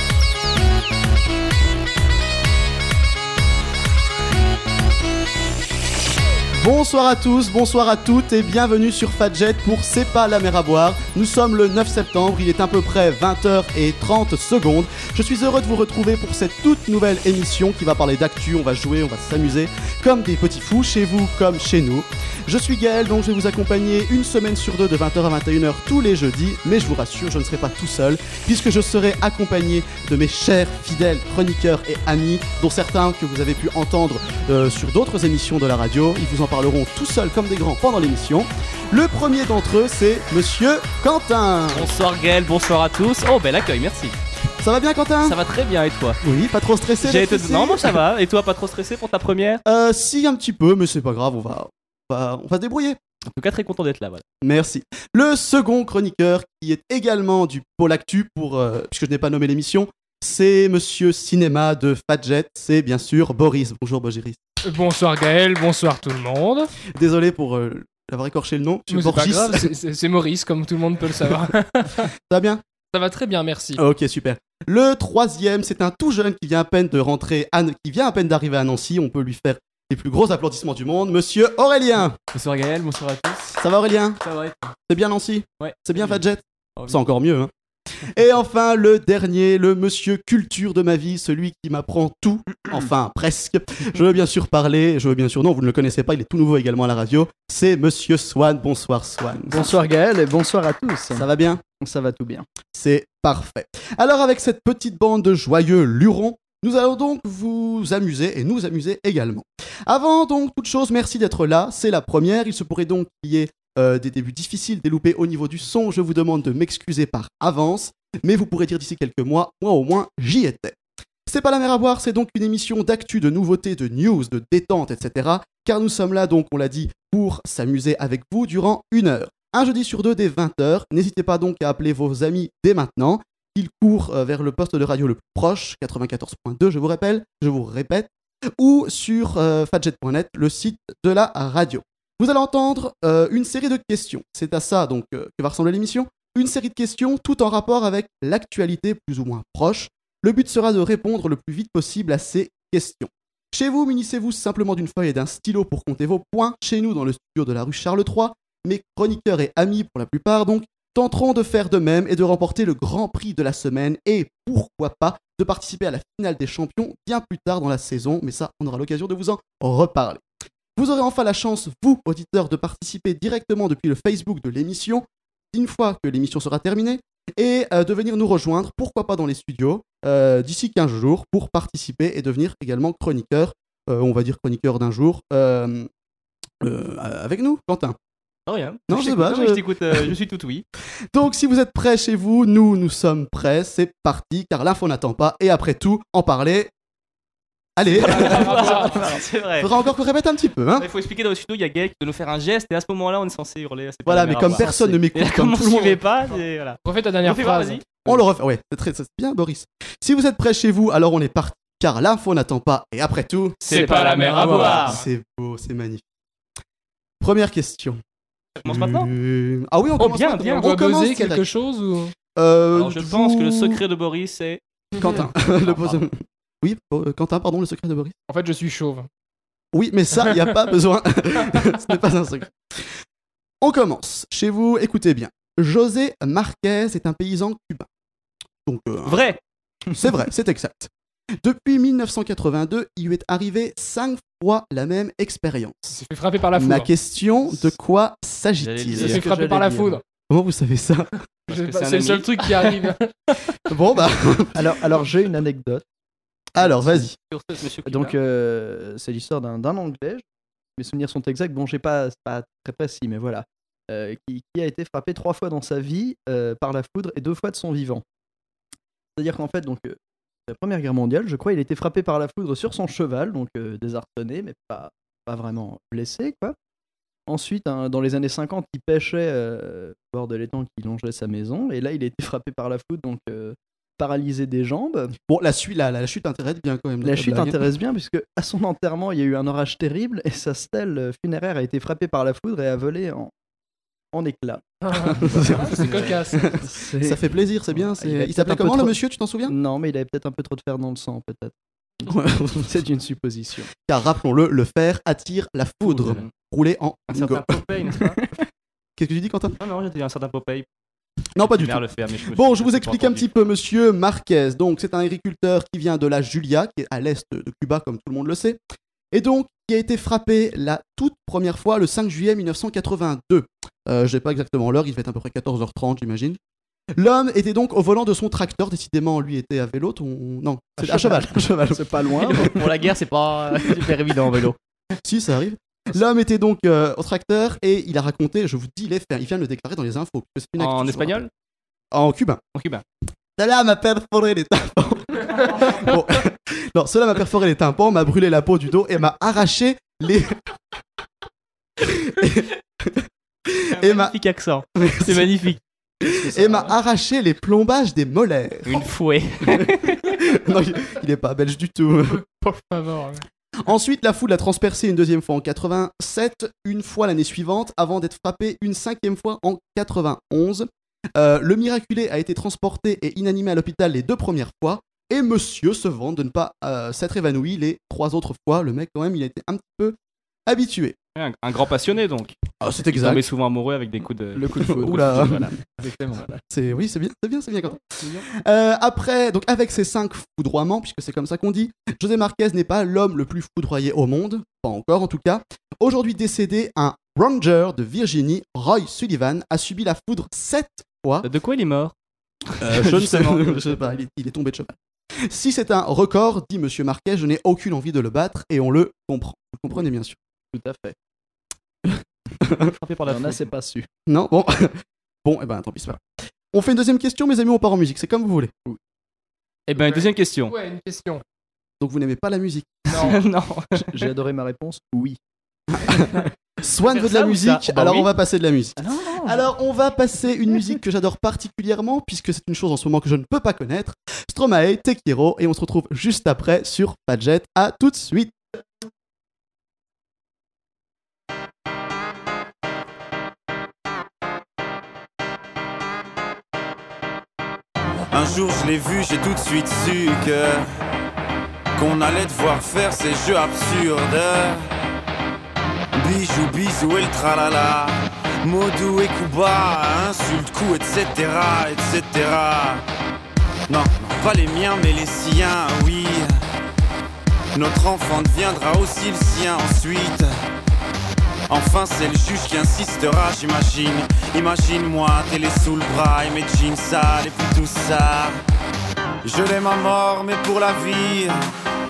Bonsoir à tous, bonsoir à toutes et bienvenue sur Fadjet pour C'est pas la mer à boire. Nous sommes le 9 septembre, il est à peu près 20h30 secondes. Je suis heureux de vous retrouver pour cette toute nouvelle émission qui va parler d'actu, on va jouer, on va s'amuser comme des petits fous chez vous comme chez nous. Je suis Gaël, donc je vais vous accompagner une semaine sur deux de 20h à 21h tous les jeudis, mais je vous rassure, je ne serai pas tout seul puisque je serai accompagné de mes chers fidèles chroniqueurs et amis, dont certains que vous avez pu entendre euh, sur d'autres émissions de la radio. Ils vous en parleront tout seuls comme des grands pendant l'émission. Le premier d'entre eux, c'est Monsieur Quentin. Bonsoir Gaël, bonsoir à tous. Oh bel accueil, merci. Ça va bien, Quentin Ça va très bien et toi Oui, pas trop stressé. J'ai été... stressé Non, moi ça va. Et toi, pas trop stressé pour ta première Euh, si un petit peu, mais c'est pas grave, on va, on va, on va se débrouiller. En tout cas, très content d'être là. Voilà. Merci. Le second chroniqueur, qui est également du pôle actu, pour, euh, puisque je n'ai pas nommé l'émission, c'est Monsieur Cinéma de Fadjet, c'est bien sûr Boris. Bonjour Boris. Euh, Bonsoir Gaël, bonsoir tout le monde. Désolé pour euh, l'avoir écorché le nom. Mais Monsieur C'est pas Borgis. grave, c'est- c'est c'est Maurice, comme tout le monde peut le savoir. Ça va bien Ça va très bien, merci. Ok, super. Le troisième, c'est un tout jeune qui vient à peine de rentrer, à- qui vient à peine d'arriver à Nancy. On peut lui faire les plus gros applaudissements du monde. Monsieur Aurélien. Bonsoir Gaël, bonsoir à tous. Ça va Aurélien Ça va C'est bien Nancy Ouais. C'est bien Oui. Fadjet Oh, oui. C'est encore mieux. hein. Et enfin, le dernier, le monsieur culture de ma vie, celui qui m'apprend tout, enfin presque. Je veux bien sûr parler, je veux bien sûr, non, vous ne le connaissez pas, il est tout nouveau également à la radio. C'est monsieur Swan. Bonsoir Swan. Bonsoir Gaël et bonsoir à tous. Ça Ça va bien va, tout bien. C'est parfait. Alors avec cette petite bande de joyeux lurons, nous allons donc vous amuser et nous amuser également. Avant donc toute chose, merci d'être là. C'est la première. Il se pourrait donc qu'il y ait euh, des débuts difficiles, des loupés au niveau du son. Je vous demande de m'excuser par avance, mais vous pourrez dire d'ici quelques mois, moi au moins j'y étais. C'est pas la mer à boire, c'est donc une émission d'actu, de nouveautés, de news, de détente, etc. Car nous sommes là donc, on l'a dit, pour s'amuser avec vous durant une heure un jeudi sur deux dès 20h. N'hésitez pas donc à appeler vos amis dès maintenant. Ils courent euh, vers le poste de radio le plus proche, 94.2, je vous rappelle, je vous répète, ou sur euh, fadjet.net, le site de la radio. Vous allez entendre euh, une série de questions. C'est à ça donc euh, que va ressembler l'émission. Une série de questions tout en rapport avec l'actualité plus ou moins proche. Le but sera de répondre le plus vite possible à ces questions. Chez vous, munissez-vous simplement d'une feuille et d'un stylo pour compter vos points. Chez nous, dans le studio de la rue Charles III, mes chroniqueurs et amis pour la plupart donc tenteront de faire de même et de remporter le grand prix de la semaine et pourquoi pas de participer à la finale des champions bien plus tard dans la saison, mais ça on aura l'occasion de vous en reparler. Vous aurez enfin la chance, vous auditeurs, de participer directement depuis le Facebook de l'émission, une fois que l'émission sera terminée, et euh, de venir nous rejoindre, pourquoi pas dans les studios, euh, d'ici 15 jours, pour participer et devenir également chroniqueur, euh, on va dire chroniqueur d'un jour, euh, euh, avec nous, Quentin. Non, rien. Non, je sais pas, t'écoute, je- je t'écoute, euh, je suis tout oui. Donc si vous êtes prêts chez vous, nous, nous sommes prêts, c'est parti, car l'info n'attend pas, et après tout, en parler... Allez, c'est vrai. faudra encore qu'on répète un petit peu, hein Il faut expliquer dans le studio, il y a Gaël qui doit nous faire un geste et à ce moment-là, on est censé hurler. c'est pas Voilà, la mais merde, comme voilà. personne ne Et là, m'écoute, comme comme on tout le monde, suivait pas, c'est- voilà. Refais ta dernière Fais voir, phrase. vas-y. on le refait. Ouais, c'est très c'est bien, Boris. Si vous êtes prêts chez vous, alors on est parti, car l'info n'attend pas, et après tout, Ah, C'est pas la mer à boire. c'est beau, c'est magnifique. Première question. Ça commence maintenant Oh, Euh, Ah oui, on commence bien, maintenant. bien, on On doit commence buzzer direct. quelque chose ou... Euh, Alors, je vous- pense que le secret de Boris, c'est. Quentin, le pose- Oui, euh, Quentin, pardon, le secret de Boris. En fait, je suis chauve. Oui, mais ça, il n'y a pas besoin. Ce n'est pas un secret. On commence. Chez vous, écoutez bien. José Marquez est un paysan cubain. Donc, euh, Vrai c'est vrai, c'est exact. Depuis 1982, il lui est arrivé cinq fois la même Il expérience. s'est fait frapper par la foudre. Ma question, de quoi J'allais Il s'est le s'agit-il dire. fait hein. que frapper par la j'allais dire. foudre. Comment vous savez ça Je Parce sais que pas, c'est un C'est le seul ami. truc qui arrive. Bon, bah, Alors, alors j'ai une anecdote. alors, vas-y. Sur ce, monsieur Cuba. Donc euh, c'est l'histoire d'un d'un Anglais. Mes souvenirs sont exacts. Bon, j'ai pas c'est pas très précis, mais voilà. Euh, qui, qui a été frappé trois fois dans sa vie euh, par la foudre et deux fois de son vivant. C'est-à-dire qu'en fait, donc euh, la Première Guerre mondiale, je crois, il a été frappé par la foudre sur son cheval, donc euh, désarçonné, mais pas pas vraiment blessé, quoi. Ensuite, hein, dans les années 50, il pêchait euh, au bord de l'étang qui longeait sa maison, et là, il a été frappé par la foudre, donc euh, paralysé des jambes. Bon, la, suite, la, la chute intéresse bien quand même. La notre chute blague. intéresse bien puisque à son enterrement, il y a eu un orage terrible et sa stèle euh, funéraire a été frappée par la foudre et a volé en, en éclats. c'est cocasse. C'est- Ça fait plaisir, c'est bien. Ouais, c'est- il va Il s'appelait peut-être un peu comment le trop- monsieur, tu t'en souviens Non, mais il avait peut-être un peu trop de fer dans le sang, peut-être. C'est une supposition. Car rappelons-le, le fer attire la foudre. Roulé en Ah, Un bingo. certain Popeye, n'est-ce pas Qu'est-ce que tu dis, Quentin Non, non, j'ai dit un certain Popeye. Non, pas du tout. Mère le fait, mais me Bon, suis- je vous pas explique un entendu. petit peu, monsieur Marquez. Donc, c'est un agriculteur qui vient de la Julia, qui est à l'est de Cuba, comme tout le monde le sait. Et donc, qui a été frappé la toute première fois le 5 juillet 1982. Euh, je n'ai pas exactement l'heure, il fait à peu près 14h30, j'imagine. L'homme était donc au volant de son tracteur, décidément, lui était à vélo. ton- Non, À c'est à cheval. à cheval. C'est pas loin. Pour la guerre, c'est pas super évident en vélo. si, ça arrive. L'homme était donc euh, au tracteur et il a raconté, je vous dis les faits, il vient de le déclarer dans les infos. parce que c'est une actu, En je vous espagnol rappelle. En cubain. En cubain. Cela m'a perforé les tympans. Bon. Non, cela m'a perforé les tympans, m'a brûlé la peau du dos et m'a arraché les. Et m'a- Magnifique accent. C'est magnifique. hein. et m'a arraché les plombages des molaires. Une fouet. Non, il- il est pas belge du tout. Pour favor. Ensuite, la foudre l'a transpercé une deuxième fois en 87, une fois l'année suivante, avant d'être frappé une cinquième fois en 91. Euh, le miraculé a été transporté et inanimé à l'hôpital les deux premières fois, et monsieur se vante de ne pas euh, s'être évanoui les trois autres fois. Le mec, quand même, il a été un petit peu habitué. Un, un grand passionné, donc. Ah, c'est Il tombait souvent amoureux avec des coups de. Le coup de foudre. Oula. Voilà. Exactement. C'est oui, c'est bien, c'est bien, c'est bien. Quentin. Euh, après, donc avec ces cinq foudroiements, puisque c'est comme ça qu'on dit, José Marquez n'est pas l'homme le plus foudroyé au monde, pas encore en tout cas. Aujourd'hui décédé, un Ranger de Virginie, Roy Sullivan, a subi la foudre sept Euh, fois. De quoi il est mort Euh, je ne sais, Justement. je sais pas, il est, il est tombé de cheval. Si c'est un record, dit Monsieur Marquez, je n'ai aucune envie de le battre et on le comprend. Vous le comprenez bien sûr. Tout à fait. Frappé par Il la y en a, foudre. c'est pas su. Non, bon, bon, et ben tant pis, c'est pas. grave. On fait une deuxième question, mes amis, on part en musique, c'est comme vous voulez. Eh ben, une deuxième question. Ouais, une question. Donc vous n'aimez pas la musique. Non. non. J'ai adoré ma réponse. Oui. Swan Faire veut de la ça ou ça musique, Bah alors oui. on va passer de la musique. Ah non, non. Alors, on va passer une musique que j'adore particulièrement, puisque c'est une chose en ce moment que je ne peux pas connaître. Stromae, Tekiro, et on se retrouve juste après sur Padgett. À tout de suite. Un jour je l'ai vu, j'ai tout de suite su que qu'on allait devoir faire ces jeux absurdes. Bijou, bisou et le tralala. Modou et Kuba, insulte, coup, etc., etc. Non, non, pas les miens, mais les siens, oui. Notre enfant deviendra aussi le sien ensuite. Enfin, c'est le juge qui insistera, j'imagine. Imagine-moi, télé sous le bras et mes jeans sales et puis tout ça. Je l'aime à mort, mais pour la vie,